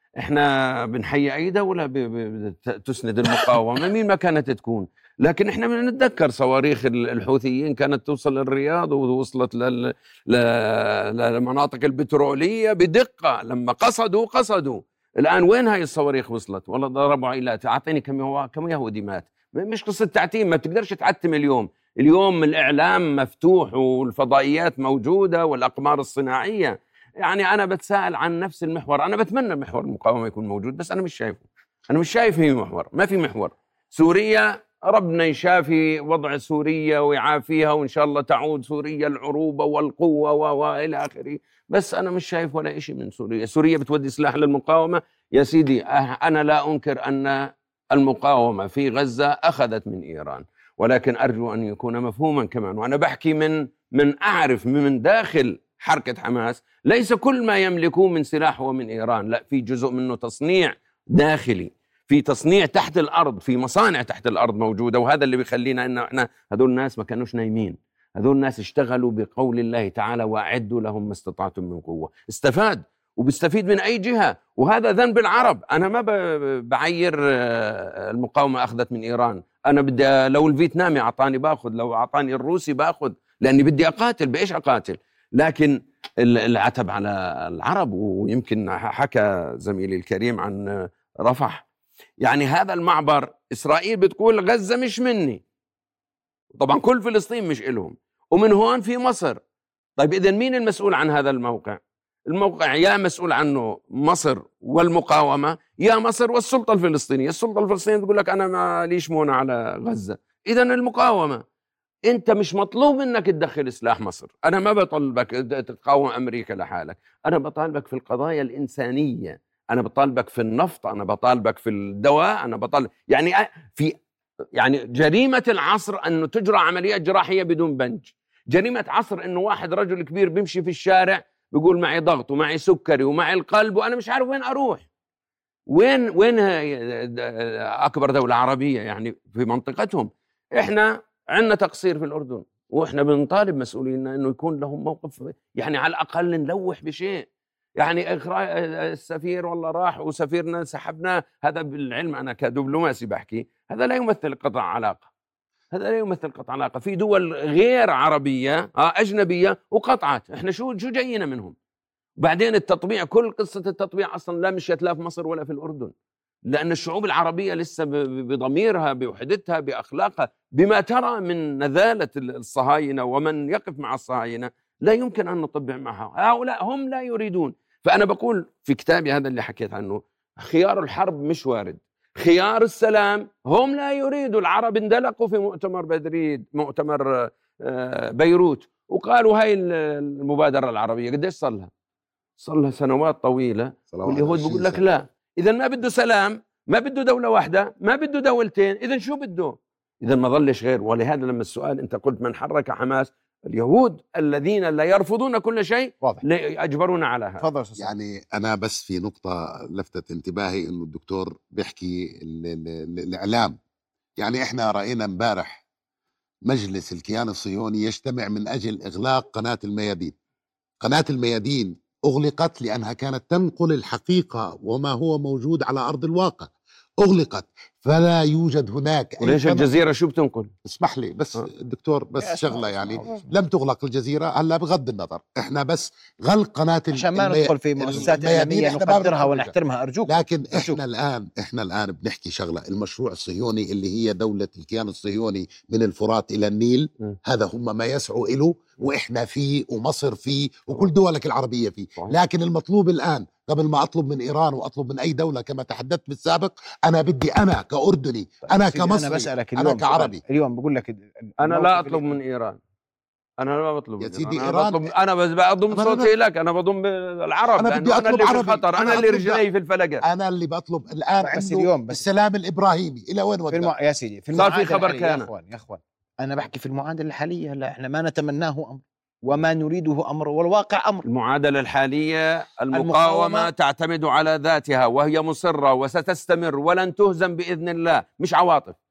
إحنا بنحيي أي دولة تسند المقاومة مين ما كانت تكون. لكن إحنا بنتذكر صواريخ ال- الحوثيين كانت توصل للرياض ووصلت للمناطق البترولية بدقة. لما قصدوا قصدوا. الآن وين هاي الصواريخ وصلت؟ والله ضربوا عائلات أعطيني كم كم يهودي مات. مش قصة تعتيم ما بتقدرش تعتم اليوم. اليوم الإعلام مفتوح والفضائيات موجودة والأقمار الصناعية. يعني أنا بتساءل عن نفس المحور. أنا بتمنى محور المقاومه يكون موجود بس أنا مش شايفه. أنا مش شايف في محور ما في محور. سوريا ربنا يشافي وضع سوريا ويعافيها وإن شاء الله تعود سوريا العروبة والقوة والى آخره. بس أنا مش شايف ولا شيء من سوريا. سوريا بتودي سلاح للمقاومة. يا سيدي أه- أنا لا أنكر أن المقاومة في غزة أخذت من إيران. ولكن أرجو أن يكون مفهوما كمان وأنا بحكي من من أعرف من داخل حركة حماس. ليس كل ما يملكوه من سلاح هو من إيران لا في جزء منه تصنيع داخلي في تصنيع تحت الأرض في مصانع تحت الأرض موجودة. وهذا اللي بيخلينا إن إحنا هذول الناس ما كانوش نايمين. هذول الناس اشتغلوا بقول الله تعالى وأعدوا لهم ما استطعتم من قوة. استفاد وبيستفيد من أي جهة. وهذا ذنب العرب. أنا ما بعير آه، المقاومة أخذت من إيران. أنا بدي لو الفيتنامي أعطاني باخذ لو أعطاني الروسي باخذ لأني بدي أقاتل. بإيش أقاتل؟ لكن ال- العتب على العرب. ويمكن حكى زميلي الكريم عن رفح. يعني هذا المعبر إسرائيل بتقول غزة مش مني. طبعا كل فلسطين مش إلهم. ومن هون في مصر. طيب اذا مين المسؤول عن هذا الموقع؟ الموقع يا مسؤول عنه مصر والمقاومة يا مصر والسلطة الفلسطينية. السلطة الفلسطينية تقول لك أنا ما ليش مونة على غزة. اذا المقاومة أنت مش مطلوب منك تدخل سلاح مصر. أنا ما بطالبك تقاوم أمريكا لحالك. أنا بطالبك في القضايا الإنسانية. أنا بطالبك في النفط أنا بطالبك في الدواء أنا بطالب يعني في يعني جريمة العصر أنه تجرى عمليات جراحية بدون بنج. جريمة عصر أنه واحد رجل كبير بيمشي في الشارع بيقول معي ضغط ومعي سكري ومعي القلب وأنا مش عارف وين أروح. وين وين أكبر دولة عربية يعني في منطقتهم؟ إحنا عندنا تقصير في الأردن وإحنا بنطالب مسؤولينا إنه يكون لهم موقف يعني على الأقل نلوح بشيء. يعني السفير والله راح وسفيرنا سحبناه. هذا بالعلم أنا كدبلوماسي بحكي هذا لا يمثل قطع علاقة. هذا لا يمثل قطع علاقه في دول غير عربية آه أجنبية وقطعت. إحنا شو شو جايين منهم؟ بعدين التطبيع كل قصة التطبيع أصلا لا مشيت لا في مصر ولا في الأردن لأن الشعوب العربية لسه بضميرها بوحدتها بأخلاقها بما ترى من نذالة الصهاينة ومن يقف مع الصهاينة لا يمكن أن نطبع معها. هؤلاء هم لا يريدون. فأنا بقول في كتابي هذا اللي حكيت عنه خيار الحرب مش وارد. خيار السلام هم لا يريدوا العرب اندلقوا في مؤتمر بدريد مؤتمر آه، بيروت وقالوا هاي المبادرة العربية قديش صار لها؟ صار لها سنوات طويلة واليهود بيقول لك لا. اذا ما بده سلام ما بده دولة واحدة ما بده دولتين اذا شو بده؟ اذا ما ظلش غير. ولهذا لما السؤال أنت قلت من حرك حماس اليهود الذين لا يرفضون كل شيء واضح. اجبرونا على هذا. تفضل أستاذ. يعني يعني أنا بس في نقطة لفتت انتباهي إنه الدكتور بيحكي ال- ال- ال- الإعلام. يعني إحنا رأينا امبارح مجلس الكيان الصهيوني يجتمع من أجل إغلاق قناة الميادين. قناة الميادين أغلقت لأنها كانت تنقل الحقيقة وما هو موجود على أرض الواقع. أغلقت فلا يوجد هناك أي وليش الجزيرة شو بتنقل؟ اسمح لي بس. الدكتور بس شغلة يعني لم تغلق الجزيرة هلا بغض النظر إحنا بس غلق قناة عشان ما ندخل في مؤسسات إعلامية نقدرها. ونحترمها أرجوك لكن. إحنا الآن إحنا الآن بنحكي شغلة المشروع الصهيوني اللي هي دولة الكيان الصهيوني من الفرات إلى النيل م. هذا هم ما يسعوا له وإحنا فيه ومصر فيه وكل دولك العربية فيه. لكن المطلوب الآن قبل ما أطلب من إيران وأطلب من أي دولة كما تحدثت بالسابق أنا بدي أنا كأردني أنا سيدي، كمصري أنا بسألك أنا اليوم كعربي. سؤال. اليوم بقول لك أنا لا أطلب من إيران أنا ما بطلب يا من سيدي أنا إيران- بطلب أنا بس بضم أنا- صوتي لك أنا بضم العرب أنا لأنه بدي أنا أطلب اللي في عربي. الخطر أنا أنا اللي رجلي في الفلقه أنا اللي بطلب الآن بس عنده اليوم بس السلام الإبراهيمي إلى وين في وقت المع... يا سيدي في صار في المعادلة خبر كان. يا أخوان يا أخوان أنا بحكي في المعادلة الحالية هلا إحنا ما نتمناه أمر وما نريده أمر والواقع أمر. المعادلة الحالية المقاومة المقاومة تعتمد على ذاتها وهي مصرة وستستمر ولن تهزم بإذن الله. مش عواطف.